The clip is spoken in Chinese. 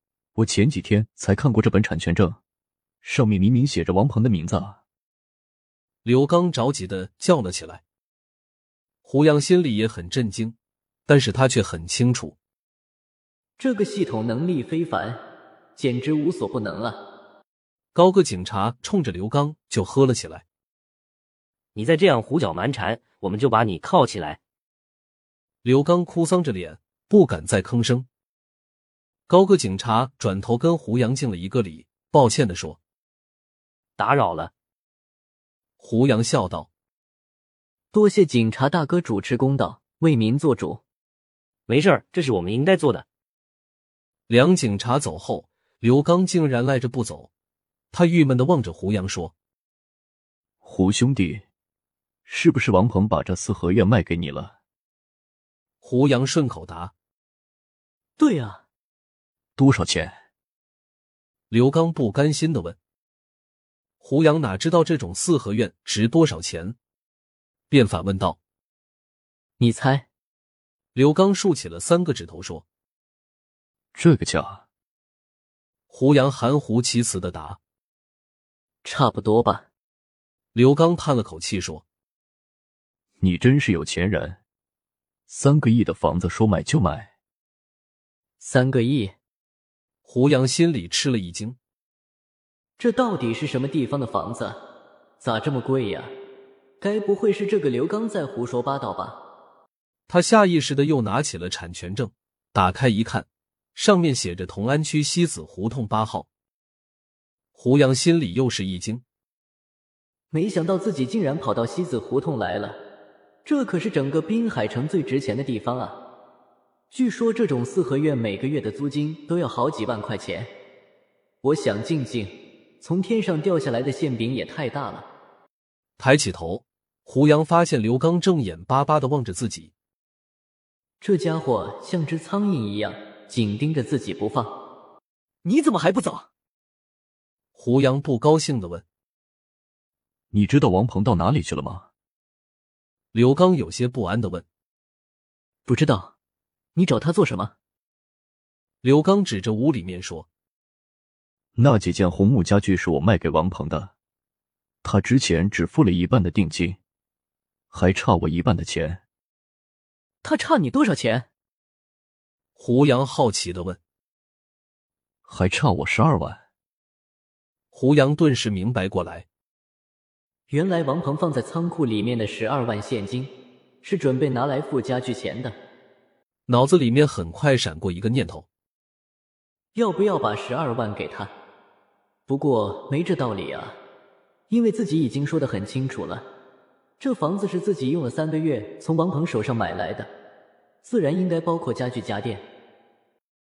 我前几天才看过这本产权证，上面明明写着王鹏的名字啊！刘刚着急的叫了起来。胡杨心里也很震惊，但是他却很清楚，这个系统能力非凡，简直无所不能啊！高个警察冲着刘刚就喝了起来。你再这样胡搅蛮缠，我们就把你铐起来。刘刚哭丧着脸，不敢再吭声。高个警察转头跟胡杨敬了一个礼，抱歉的说打扰了，：“胡杨笑道，多谢警察大哥主持公道，为民做主。没事儿，这是我们应该做的。两警察走后，刘刚竟然赖着不走，他郁闷的望着胡杨说胡兄弟，是不是王鹏把这四合院卖给你了？：“胡杨顺口答。对啊，多少钱？”刘刚不甘心的问。胡杨哪知道这种四合院值多少钱，便反问道。你猜？刘刚竖起了三个指头说这个价，：“胡杨含糊其辞的答。差不多吧。”刘刚叹了口气说你真是有钱人！三个亿的房子说买就买，三个亿，：“胡杨心里吃了一惊。这到底是什么地方的房子？咋这么贵呀？该不会是这个刘刚在胡说八道吧？”他下意识的又拿起了产权证，打开一看，上面写着同安区西子胡同八号。胡杨心里又是一惊。没想到自己竟然跑到西子胡同来了，这可是整个滨海城最值钱的地方啊！据说这种四合院每个月的租金都要好几万块钱。我想静静，从天上掉下来的馅饼也太大了。抬起头，胡杨发现刘刚正眼巴巴的望着自己。这家伙像只苍蝇一样紧盯着自己不放。你怎么还不走？啊胡杨不高兴的问你知道王鹏到哪里去了吗？刘刚，有些不安的问不知道，你找他做什么？刘刚，指着屋里面说那几件红木家具是我卖给王鹏的，他之前只付了一半的定金，还差我一半的钱。他差你多少钱？：“胡杨好奇的问。还差我十二万。”胡杨顿时明白过来，原来王鹏放在仓库里面的十二万现金，是准备拿来付家具钱的。脑子里面很快闪过一个念头：要不要把十二万给他？不过没这道理啊，因为自己已经说得很清楚了，这房子是自己用了三个月从王鹏手上买来的，自然应该包括家具家电。